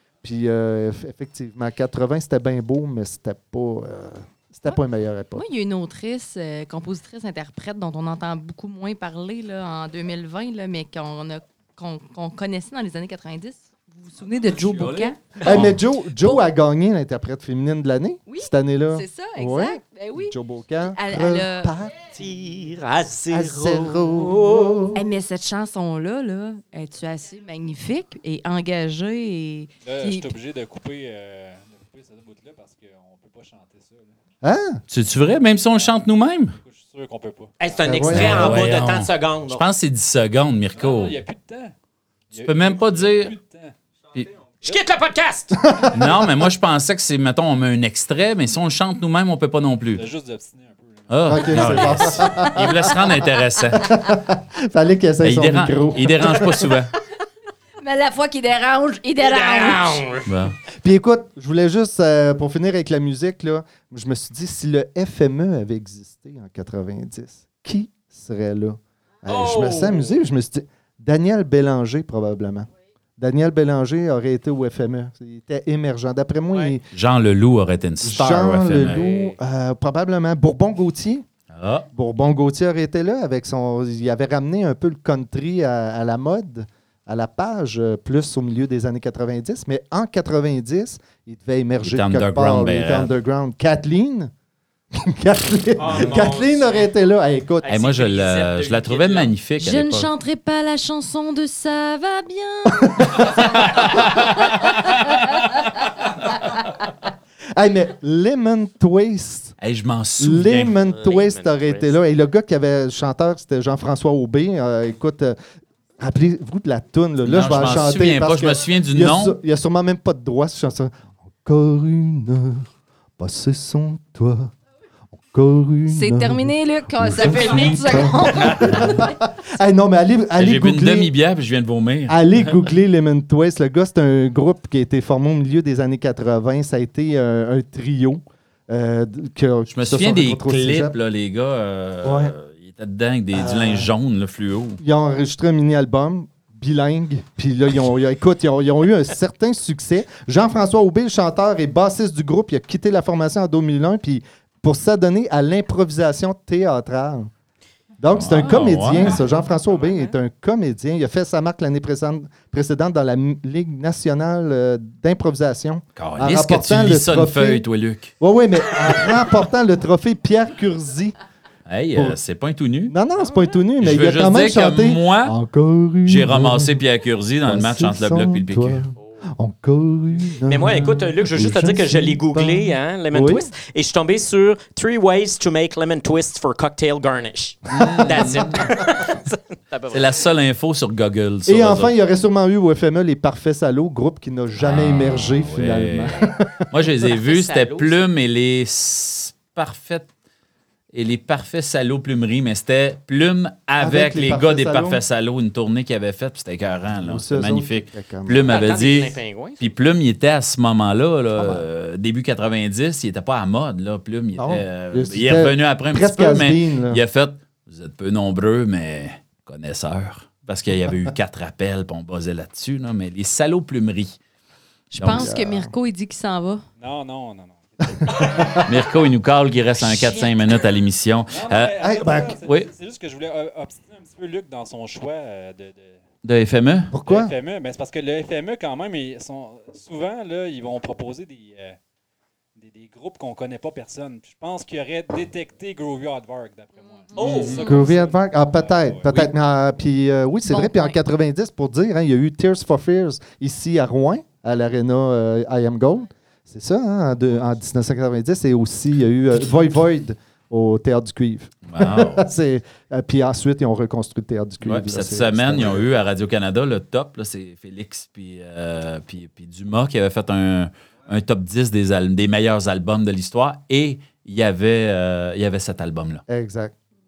Puis, euh, eff- effectivement, 80, c'était bien beau, mais c'était pas, euh, c'était pas une meilleure époque. Moi, il y a une autrice, euh, compositrice, interprète dont on entend beaucoup moins parler là, en 2020, là, mais qu'on connaissait dans les années 90. Vous vous souvenez de Joe Bocan? Hey, mais Joe, Joe a gagné l'interprète féminine de l'année Oui, cette année-là. C'est ça, exact. Ouais. Ben oui. Joe Bocan. Elle- elle a- repart Tire à à zéro. Hey, mais cette chanson-là, là, es-tu assez magnifique et engagée? Et... Là, Puis- je suis obligé de couper, euh, de couper cette bout-là parce qu'on peut pas chanter ça. là. Hein? C'est-tu vrai? Même si on le chante nous-mêmes? Je suis sûr qu'on peut pas. Hey, c'est un Ben extrait en bas de Voyons. 30 secondes. Je pense que c'est 10 secondes, Mirko. Il n'y a plus de temps. Tu peux même pas dire- plus de temps. Je quitte le podcast! non, mais moi, je pensais que c'est, mettons, on met un extrait, mais si on le chante nous-mêmes, on peut pas non plus. Juste d'obstiner un peu. Ah, Ok, c'est bon. il voulait se rendre intéressant. Fallait qu'il essaye il, son dérange, micro. il dérange pas souvent. Mais la fois qu'il dérange, il dérange. Bon. Puis écoute, je voulais juste, euh, pour finir avec la musique, là, je me suis dit, si le FME avait existé en 90, qui serait là? Euh, Je me suis Oh! amusé, je me suis dit, Daniel Bélanger, probablement. Daniel Bélanger aurait été au FME. Il était émergent. D'après moi, Ouais. Jean Leloup aurait été une il- star Jean au FME. Leloup, euh, probablement. Bourbon-Gauthier. Ah, Bourbon-Gauthier aurait été là avec son. Il avait ramené un peu le country à, à la mode, à la page, euh, plus au milieu des années 90. Mais en 90, il devait émerger Il était de quelque part. underground, Il ben était underground. Kathleen. Kathleen, Oh, Kathleen aurait été là. Hey, écoute, Hey, moi, je la, je trouvais magnifique Je ne chanterai pas la chanson de Ça va bien. hey, mais Lemon Twist. Hey, je m'en souviens. Lemon Twist Lemon aurait été là. Et le gars qui avait le chanteur, c'était Jean-François Aubé. Euh, écoute, euh, rappelez-vous de la toune. Là, Là, Non, je vais je en chanter. souviens parce pas, je me souviens du il nom. su- Il n'y a sûrement même pas de droit, cette chanson. Encore une heure passée sans toi. C'est terminé, Luc. Ça fait suis 30 secondes. Hey, non, mais allez, allez J'ai bu une demi-bière puis je viens de vomir. Allez googler Lemon Twist. Le gars, c'est un groupe qui a été formé au milieu des années 80. Ça a été euh, un trio. euh, que, Je me souviens des clips, là, les gars. euh, Ouais. Ils étaient dedans avec des, Euh, du linge jaune, le fluo. Ils ont enregistré un mini-album bilingue. Puis là, ils ont, ils ont- écoute, ils ont, ils ont eu un certain succès. Jean-François Aubé, le chanteur et bassiste du groupe, il a quitté la formation en 2001 puis pour s'adonner à l'improvisation théâtrale. Donc, c'est un Ah, comédien, ça. Jean-François Aubin est un comédien. Il a fait sa marque l'année précédente, dans la Ligue nationale euh, d'improvisation. En Est-ce que tu lis le ça une feuille, toi, Luc? Oui, oui, mais en remportant le trophée Pierre Curzi. Hey, euh, c'est pas un tout nu? Non, non, c'est pas un tout nu, mais Je il a quand même que chanté. moi, J'ai ramassé Pierre Curzi dans le match entre le Bloc et le PQ. Encore une Mais moi, écoute, Luc, je veux juste te dire que je l'ai googlé, hein, lemon Oui. twist, et je suis tombé sur Three ways to make lemon twist for cocktail garnish. That's it. C'est la seule info sur Google. sur Et enfin, il y aurait sûrement eu au FME les Parfaits Salauds, groupe qui n'a jamais émergé Ah, finalement. ouais. Moi, je les ai vus, c'était Plume et les parfaites et les parfaits salauds plumerie, mais c'était Plume avec, Avec les gars des Salauds. parfaits salauds, une tournée qu'ils avaient faite, puis c'était écœurant, là. C'était magnifique. Plume avait dit. Puis Plume, il était à ce moment-là, là, Ah euh, début 90, il était pas à mode, là. Plume, il, Ah était, euh, Il est revenu après un petit presque peu, mais là. il a fait Vous êtes peu nombreux, mais connaisseurs. Parce qu'il y avait eu quatre appels, puis on basait là-dessus, là, mais les salauds plumeries. Je Donc, pense que Mirko, il dit qu'il s'en va. Non, non, non, non. Mirko, il nous cale qu'il reste un 4-5 minutes à l'émission. Euh, hey, ben, c'est- oui. C'est juste que je voulais euh, obstiner un petit peu Luc dans son choix euh, de, de- de FME? Pourquoi? Le FME, ben, c'est parce que le FME, quand même, ils sont, souvent, là, ils vont proposer des, euh, des, des groupes qu'on connaît pas personne. Puis je pense qu'il aurait détecté Graveyard Varg, d'après moi. Oh! Ça que- Groovy Advark? Ah, peut-être, peut-être. Euh, puis euh, oui, c'est Bon vrai. Puis en point. 90, pour dire, hein, il y a eu Tears for Fears ici à Rouen, à l'Arena euh, I Am Gold. C'est ça, hein, en, de- en 1990. Et aussi, il y a eu euh, Void Void au Théâtre du Cuivre. Wow. Euh, puis ensuite, ils ont reconstruit le Théâtre du Cuivre. Ouais, puis cette semaine, ils ont eu à Radio-Canada le top. C'est Félix puis, euh, puis, puis Dumas qui avait fait un, un top 10 des, al- des meilleurs albums de l'histoire. Et il y avait, euh, il y avait cet album-là. Exact.